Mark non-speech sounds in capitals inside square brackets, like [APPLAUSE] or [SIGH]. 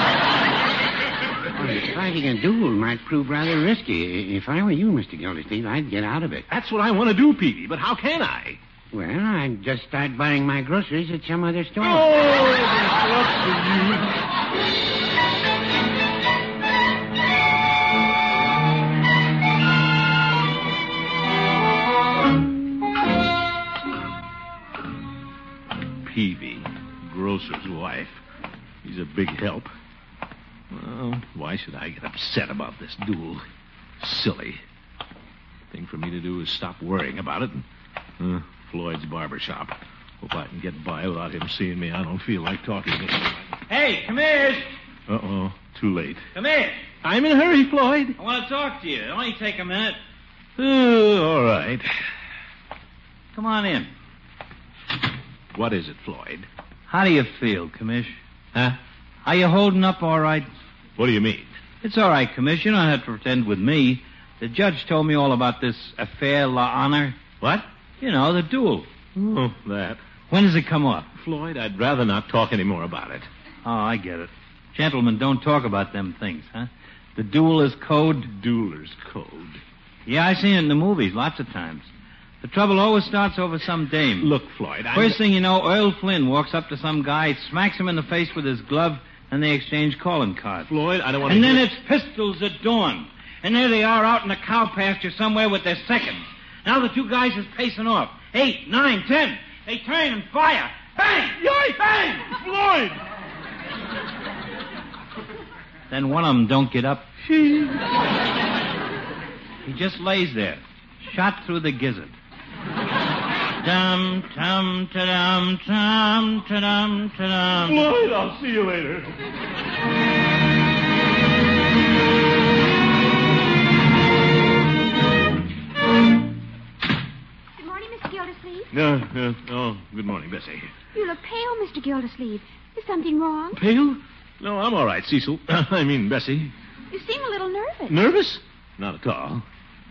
Well, fighting a duel might prove rather risky. I- If I were you, Mr. Gildersleeve, I'd get out of it. that's what I want to do, Peavy, but how can I? Well, I'd just start buying my groceries at some other store. Oh, for you. Peavy, grocer's wife. He's a big help. Well, why should I get upset about this duel? Silly. Thing for me to do is stop worrying about it. And, uh, Floyd's barber shop. Hope I can get by without him seeing me. I don't feel like talking to him. Hey, come here. Uh oh, too late. Come here. I'm in a hurry, Floyd. I want to talk to you. It only take a minute. Oh, all right. Come on in. What is it, Floyd? How do you feel, Commish? Huh? Are you holding up all right? What do you mean? It's all right, Commissioner. You don't have to pretend with me. The judge told me all about this affair, La Honor. What? You know, the duel. Oh, that. When does it come up? Floyd, I'd rather not talk any more about it. Oh, I get it. Gentlemen don't talk about them things, huh? The duel is code. Dueler's code. Yeah, I've seen it in the movies lots of times. The trouble always starts over some dame. Look, Floyd, I. First thing you know, Earl Flynn walks up to some guy, smacks him in the face with his glove, and they exchange calling cards. Floyd, I don't want to. And then it's pistols at dawn. And there they are out in a cow pasture somewhere with their seconds. Now the two guys is pacing off. Eight, nine, ten. They turn and fire. Bang! Yikes! Bang! Floyd! Then one of them don't get up. he just lays there, shot through the gizzard. Dum, tum, ta-dum, tum, ta-dum, ta-dum. Floyd, I'll see you later. Good morning, Miss Gildersleeve. No, no. Oh, good morning, Bessie. You look pale, Mr. Gildersleeve. Is something wrong? Pale? No, I'm all right, Cecil. [COUGHS] I mean, Bessie. You seem a little nervous. Nervous? Not at all.